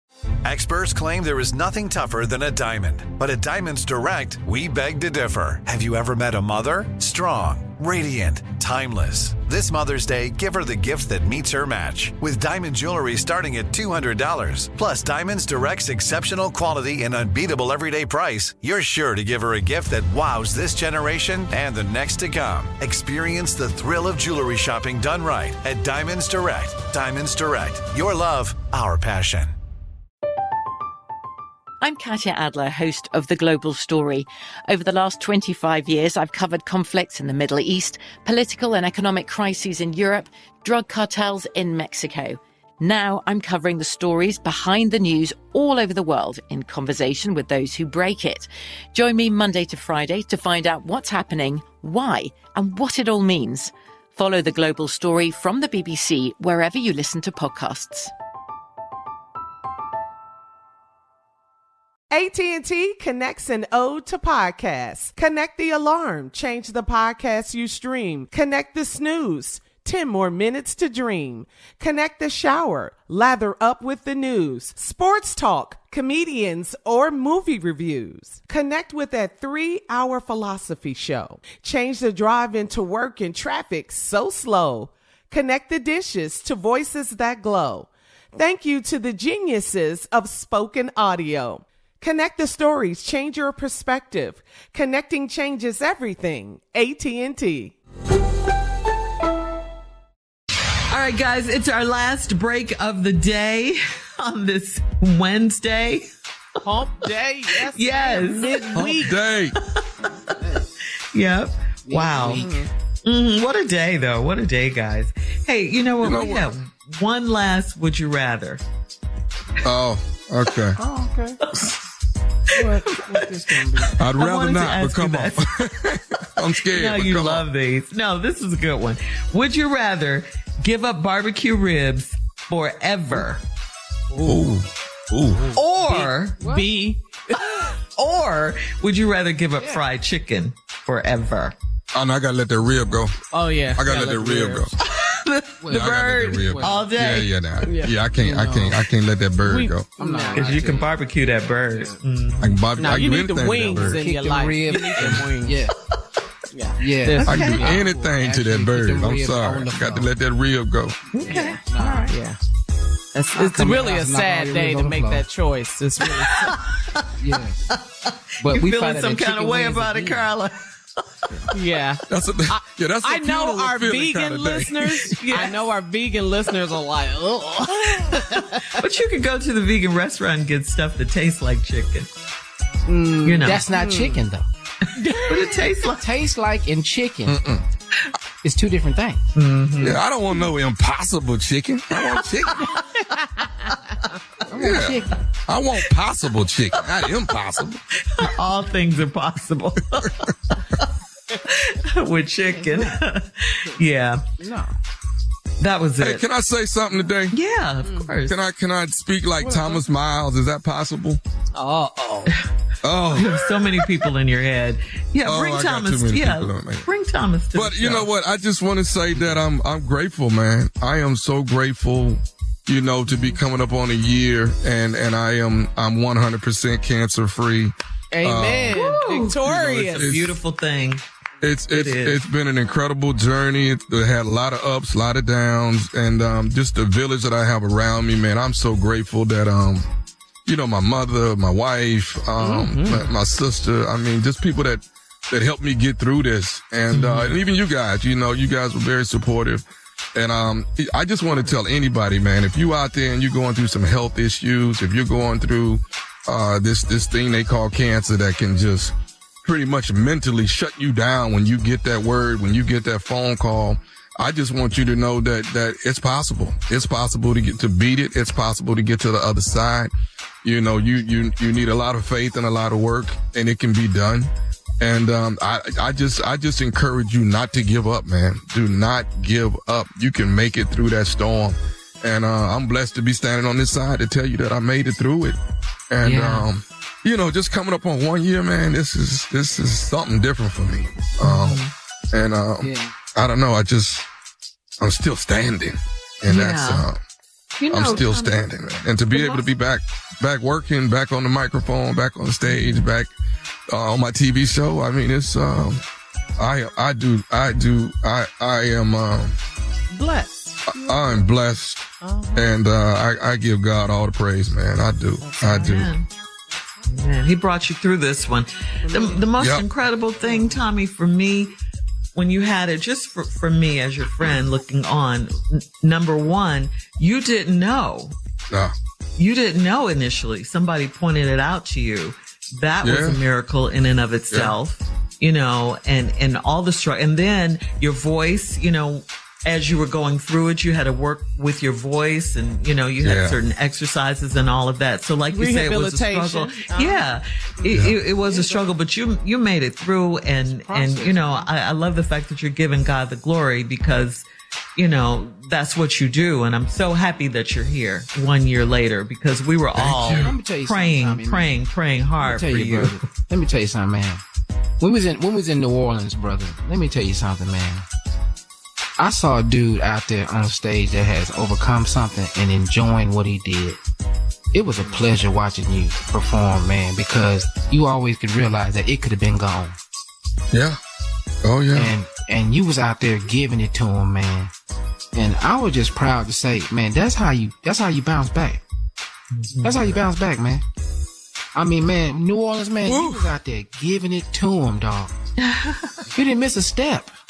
Experts claim there is nothing tougher than a diamond. But at Diamonds Direct, we beg to differ. Have you ever met a mother? Strong, radiant, timeless. This Mother's Day, give her the gift that meets her match. With diamond jewelry starting at $200. Plus, Diamonds Direct's exceptional quality and unbeatable everyday price, you're sure to give her a gift that wows this generation and the next to come. Experience the thrill of jewelry shopping done right at Diamonds Direct. Diamonds Direct. Your love, our passion. I'm Katya Adler, host of The Global Story. Over the last 25 years, I've covered conflicts in the Middle East, political and economic crises in Europe, drug cartels in Mexico. Now I'm covering the stories behind the news all over the world in conversation with those who break it. Join me Monday to Friday to find out what's happening, why, and what it all means. Follow The Global Story from the BBC wherever you listen to podcasts. AT&T connects an ode to podcasts. Connect the alarm, change the podcast you stream. Connect the snooze, 10 more minutes to dream. Connect the shower, lather up with the news, sports talk, comedians, or movie reviews. Connect with that three-hour philosophy show. Change the drive into work in traffic so slow. Connect the dishes to voices that glow. Thank you to the geniuses of spoken audio. Connect the stories, change your perspective. Connecting changes everything. AT&T. All right, guys, it's our last break of the day on this Wednesday. Hump day, yes. Yes. Midweek. Day. Yep. Wow. Mhm, What a day, though. What a day, guys. Hey, you know what? You know we what? have one last would you rather. Oh, okay. Oh, okay. What, what be? I'd rather not, but come on. I'm scared. No, you love on. these. No, this is a good one. Would you rather give up barbecue ribs forever Ooh. Ooh. or B. or would you rather give up fried chicken forever? Oh, no, I gotta let that rib go. Oh, yeah. I gotta let that rib go. the Yeah, I bird that all day. Yeah, yeah, nah. yeah. I can't, I can't, I can't let that bird go. Because you can barbecue that bird. Mm. I can barbecue. Now, I you need the anything to that wings in your life. You need the wings. Yeah. Yeah. Yeah. I can do anything to that bird. I'm sorry. I got to let that rib go. Okay. Nah, yeah. It's, it's really a the house and knock all sad day to make floor. that choice. It's really sad. Yeah. But You we feeling find some kind of way about it, Carla? Yeah. That's a, yeah, that's a I know our vegan kinda listeners. I know our vegan listeners are like, oh, But you could go to the vegan restaurant and get stuff that tastes like chicken. Mm, you know, That's not mm. chicken though. but it tastes like. Tastes like and chicken. It's two different things. Mm-hmm. Yeah, I don't want no impossible chicken. I want chicken. I want Yeah. chicken. I want possible chicken, not impossible. All things are possible with chicken. yeah, no. that was Hey, it. can I say something today? yeah, of mm. course. Can I can I speak like Thomas Miles? Is that possible? Oh, oh. Oh, You have so many people in your head. Yeah, Oh, bring I Thomas. too many Yeah, people in my bring Thomas to but the you show. know what? I just want to say that I'm I'm grateful, man. I am so grateful, you know, to be coming up on a year, and and I am I'm 100% cancer free. Amen. Um, Woo. Victorious. It's- Beautiful thing. It's it's is. it's been an incredible journey. It's it had a lot of ups, a lot of downs, and um, just the village that I have around me, man. I'm so grateful that um, you know, my mother, my wife, um, my, my sister. I mean, just people that that helped me get through this, and uh, and even you guys. You know, you guys were very supportive. And um, I just want to tell anybody, man, if you out there and you're going through some health issues, if you're going through uh, this this thing they call cancer that can just pretty much mentally shut you down when you get that word, when you get that phone call. I just want you to know that, that it's possible. It's possible to get, to beat it. It's possible to get to the other side. You know, you, you, you need a lot of faith and a lot of work and it can be done. And, um, I, I just, I just encourage you not to give up, man. Do not give up. You can make it through that storm. And, uh, I'm blessed to be standing on this side to tell you that I made it through it. And, yeah. um, you know, just coming up on one year, man, this is, this is something different for me. Um, mm-hmm. and, um, yeah. I don't know. I just, I'm still standing and yeah. that's, uh, you know, I'm still standing, man. And to be able to be back, back working, back on the microphone, back on the stage, back uh, on my TV show. I mean, it's, um, I, I do, I do, I, I am, um, blessed. I, am blessed. Uh-huh. And, uh, I, I give God all the praise, man. I do. That's I do. Man. Man, he brought you through this one. The, the most yep. incredible thing, Tommy, for me, when you had it, just for, for me as your friend looking on, n- number one, you didn't know. No. You didn't know initially. Somebody pointed it out to you. That yeah. was a miracle in and of itself. Yeah. You know, and, and all the struggle. And then your voice, you know, as you were going through it, you had to work with your voice and, you know, you had yeah. certain exercises and all of that. So like you say, it was a struggle. Uh-huh. Yeah, it, yeah. It, it, was a struggle, but you, you made it through. And, and, you know, I, I love the fact that you're giving God the glory because, you know, that's what you do. And I'm so happy that you're here one year later because we were all praying, praying, praying, praying hard for you. you. Let me tell you something, man. When we was in, when we was in New Orleans, brother, let me tell you something, man I saw a dude out there on stage that has overcome something and enjoying what he did. It was a pleasure watching you perform, man, because you always could realize that it could have been gone. Yeah. Oh yeah. And and you was out there giving it to him, man. And I was just proud to say, man, that's how you that's how you bounce back. That's how you bounce back, man. I mean, man, New Orleans, man, Woo. you was out there giving it to him, dog. you didn't miss a step.